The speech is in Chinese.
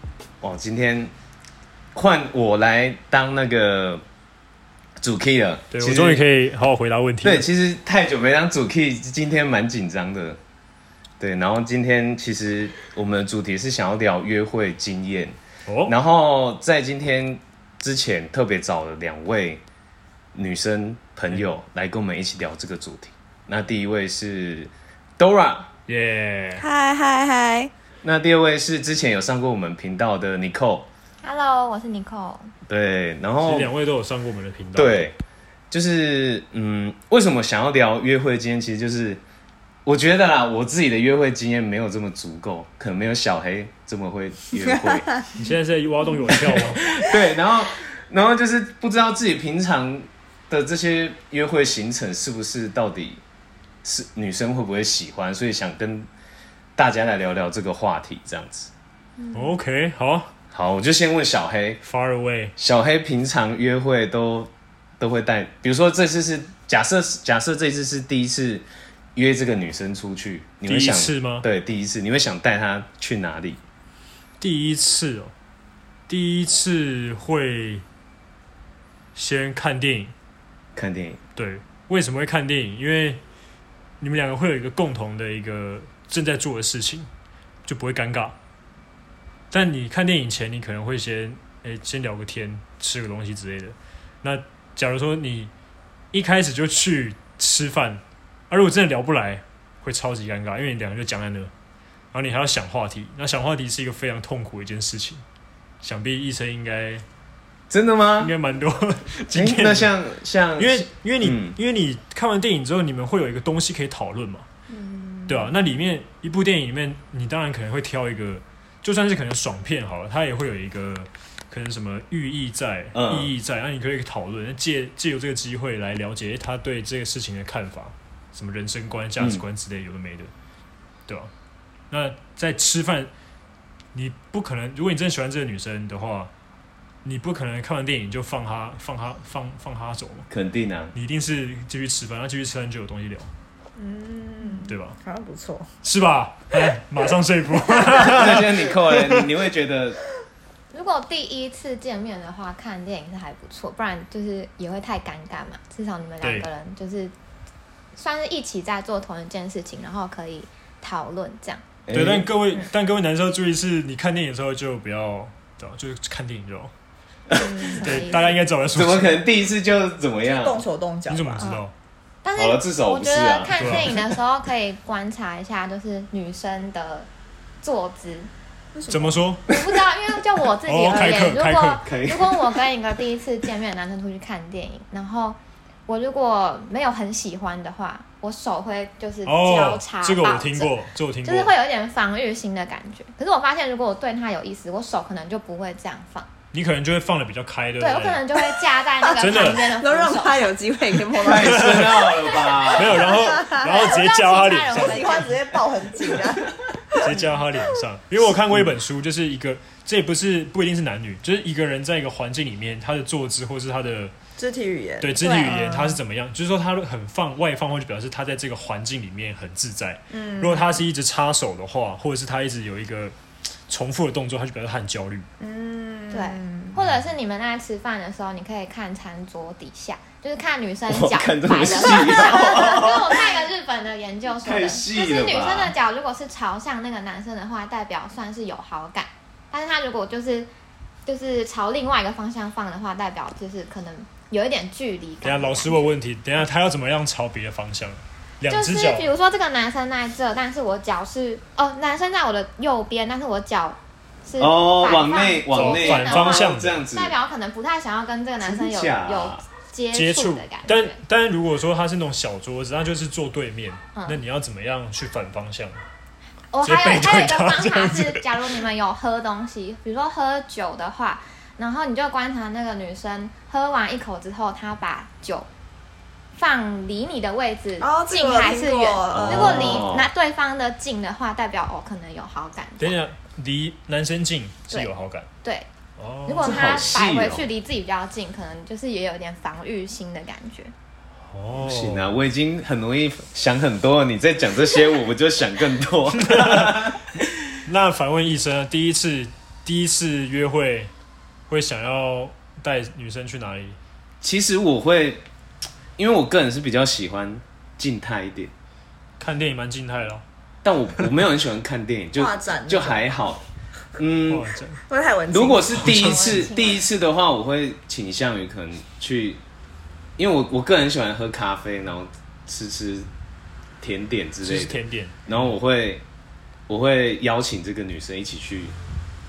哇，今天换我来当那个主 key 了。对其我实终于可以好好回答问题了。对，其实太久没当主 key，今天蛮紧张的。对，然后今天其实我们的主题是想要聊约会经验，哦，然后在今天之前特别找了两位女生朋友来跟我们一起聊这个主题。那第一位是 Dora，耶，嗨嗨嗨！那第二位是之前有上过我们频道的 Nicole， Hello，我是 Nicole。对，然其实后两位都有上过我们的频道。哦对，就是嗯，为什么想要聊约会经验？其实就是我觉得啦，我自己的约会经验没有这么足够，可能没有小黑这么会约会。你现在是在挖洞有跳吗？ 对，然后然后就是不知道自己平常的这些约会行程是不是到底是女生会不会喜欢，所以想跟大家来聊聊这个话题，这样子。 OK，好好，我就先问小黑， ，Far away，小黑平常约会都都会带，比如说这次是假设假设这次是第一次约这个女生出去，你会第一想次吗对，第一次你会想带她去哪里？第一次哦，第一次会先看电影。看电影？对，为什么会看电影？因为你们两个会有一个共同的一个正在做的事情，就不会尴尬。但你看电影前，你可能会先诶、先聊个天，吃个东西之类的。那假如说你一开始就去吃饭，啊而、如果真的聊不来，会超级尴尬，因为你两个就僵在那，然后你还要想话题。那想话题是一个非常痛苦的一件事情，想必医生应该应真的吗？该蛮多经诶验的。那像像因为因为你、嗯因为你看完电影之后，你们会有一个东西可以讨论嘛，对啊，那里面一部电影里面，你当然可能会挑一个，就算是可能爽片好了，它也会有一个可能什么寓意在、嗯意义在，那你可以讨论，借借由这个机会来了解他对这个事情的看法，什么人生观、价值观之类有的没的，对吧、啊那在吃饭，你不可能，如果你真的喜欢这个女生的话。你不可能看完电影就放她放她放放她走嘛，肯定啊，你一定是继续吃饭，那继续吃饭就有东西聊，嗯，对吧？好像不错。是吧？哎，马上说服。 那像你扣嘞，你你会觉得如果第一次见面的话，看电影是还不错，不然就是也会太尴尬嘛。至少你们两个人就是算是一起在做同一件事情，然后可以讨论这样。对，诶但各位但各位男生要注意是，你看电影的时候就不要，对吧就是看电影就好。嗯对，大家应该知道我在说怎么什可能第一次就怎么样？动手 动脚你吧。怎么知啊道？但好了是至少我我不觉是啊得看电影的时候可以观察一下，就是女生的坐姿。为什怎么 说？我不知道，因为就我自己哦而 开课言，开如课果开课如果我跟一个第一次见面的男生出去看电影，然后我如果没有很喜欢的话，我手会就是交哦叉、，这个我听，过，这个我听就是过。会有一点防御心的感觉。可是我发现，如果我对他有意思，我手可能就不会这样放，你可能就会放的比较开，对不对我可能就会架 在那个真的旁边的扶都让手他有机会可以摸到太。深奥了吧？没 有，然后然后直接浇他脸上我，喜欢直接抱很紧啊！直接浇他脸上。因为我看过一本书，就是一个，这也不是不一定是男女，就是一个人在一个环境里面，他的坐姿或是他的 肢体语言，对肢体语言嗯它是怎么样，就是说他很放外放，或就表示他在这个环境里面很自在。嗯，如果他是一直插手的话，或者是他一直有一个重复的动作，他就表示他很焦虑。对，嗯或者是你们在吃饭的时候，你可以看餐桌底下，就是看女生我脚看这摆么的细方向。因为我看一个日本的研究说太的，就细是了吧女生的脚如果是朝向那个男生的话，代表算是有好感；但是她如果就是就是朝另外一个方向放的话，代表就是可能有一点距离等一感。下老师问问题，等一下他要怎么样朝别的方向？两就只是脚比如说这个男生在这，但是我脚是哦，男生在我的右边，但是我脚是哦，摆往放内往内左边反的方话向这样子，代表可能不太想要跟这个男生有真假有接接触触的感，但觉。但如果说他是那种小桌子，他就是坐对面，嗯那你要怎么样去反方向？我直接还有背还有一对个他方这样法子是，假如你们有喝东西，比如说喝酒的话，然后你就观察那个女生喝完一口之后，她把酒放离你的位置哦这个近我还是听过远。哦如果离那对方的近的话，代表我可能有好感。等一下离男生近是对有好感对，哦。如果这他好细摆回哦去离自己比较近，可能就是也有点防御心的感觉。哦，不行啊，我已经很容易想很多了，你再讲这些，我我就想更多。那反问医生，第一次第一次约会会想要带女生去哪里？其实我会，因为我个人是比较喜欢静态一点，看电影蛮静态的哦、但 我我没有很喜欢看电影，就画展那种就还好。嗯，哇，这样会不会太文青。如果是第一次好像第一次的话，我会倾向于可能去，因为我我个人喜欢喝咖啡，然后吃吃甜点之这类是的，甜点，然后我会我会邀请这个女生一起去，